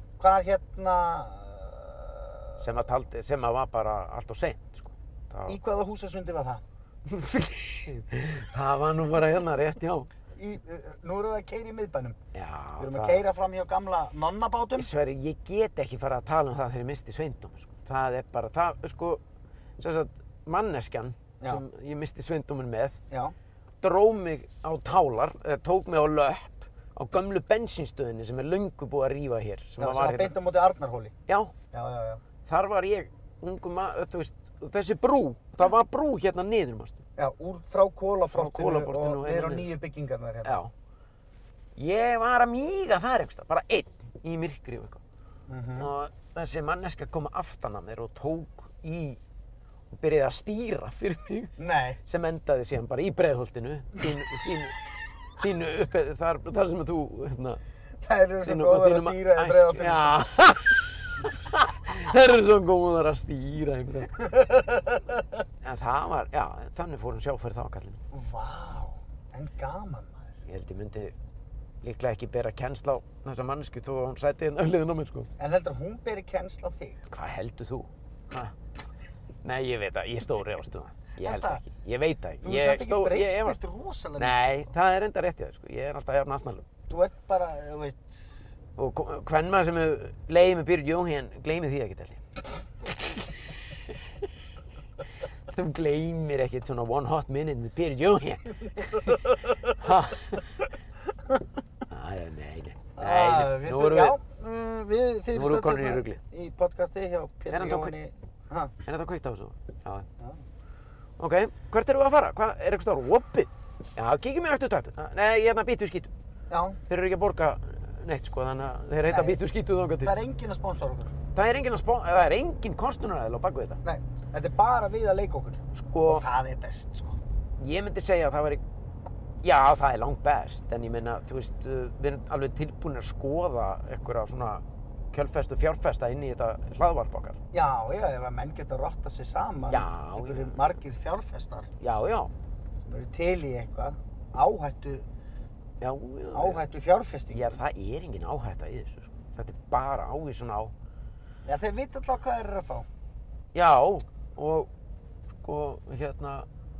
Hvað er hérna, Sem að, taldi, sem að var bara allt og seint, sko. Það, í hvaða húsasundi var það? það var nú bara hérna rétt, já. Í, uh, nú erum við að keira í miðbænum. Já, Við erum að keira fram hjá gamla nonnabátum. Ég sverju, ég get ekki fara að tala um það þegar ég misti sveindóminn, sko. Það er bara, það, sko, sem sagt, manneskjan Já. sem ég misti sveindóminn með, Já, dró mig á tálar, eða tók mig á löpp á gömlu bensínstöðinni sem er löngu búið að rífa hér. já, sem að hérna. beinta mútið Arnarhóli. Já, Já, já, já. þar var ég, ungu maður, þú veist, og þessi brú, það var brú hérna niður, mástu. Já, úr frá kólaportinu Kolaportinu og og niður á inn í- nýju byggingarnar hérna. Já. Ég var að míga þar eitthvað, bara einn í myrkri og eitthvað. Mhm. Og þessi manneska kom aftan að mér og tók í, og byrjaði að stýra fyrir mig. Nei, sem endaði síðan bara í breiðholtinu þínu, þínu, þínu upp, þar, þar sem að þú hérna, þær eru svo góðar að stýra í breiðaltinu. breiðholtinu Það eru svo góðar að stýra í breiðholtinu En það var, já, þannig fór hún sjáfæri þá kallinn Vá, en gaman maður. Ég held ég myndi líklega ekki bera kennsla á þessa mannesku þó að hún sæti hérna auðliðin á mér sko En heldur að hún beri kennsl á þig? Hvað heldur þú? Ha? Nei, ég veit það, ég stóri ástu það Ég held Er það? ekki, ég veit það ekki Þú Ég er samt ekki stór- ég breyst efast. eftir rosalega Nei, það er enda rétt hjá þér sko, ég er alltaf jafn aðsnalum mikið. Þú ert bara, þú veist, Og hvern maður sem hefur leiðið með Byrjur Jóhén, gleymið því ekki telli. Þú gleymir ekkert svona one hot minute með Byrjur Jóhén. Ha? Æ, nei, nei. Nei, að nei. við Nú þurfum, erum Ah, já, við, uh, við þið Nú erum við komin í ruglið. Í podcasti hjá Er Pétur hann þá Jóni. Ha, er þetta kveikt á þessu? Já. Já. Ok, hvert erum við að fara? Hvað, er eitthvað stór? Whoppið? Já, kíkjum við eftir tættu. Ah, Nei, ég hefna býtu skýtu. já, Þeir eru ekki að borga neitt, sko, þannig að þeir heita Nei. býtu skýtu þangað það til. er engin að sponsora okkur. Það er engin, að spá- það er engin kostunaræðil á baku þetta. Nei, þetta er bara við að leika okkur. Sko, Og það er best, sko. Ég myndi segja að það væri, já það er langt best, en ég meina, þú veist, uh, við erum alveg tilbúin að skoða einhverja svona kjölfest og fjárfesta inn í þetta hlaðvarp okkar. Já, já, ef að menn geta rotta sig saman, Já, einhverjir já. margir fjárfestar Já, já, sem eru til í eitthvað, áhættu, já, já. áhættu fjárfesting. Já, það er engin áhætta í þessu, sko. Þetta er bara ávísun á, Já, þeir vita alltaf hvað þeir eru að fá. já, og sko, hérna,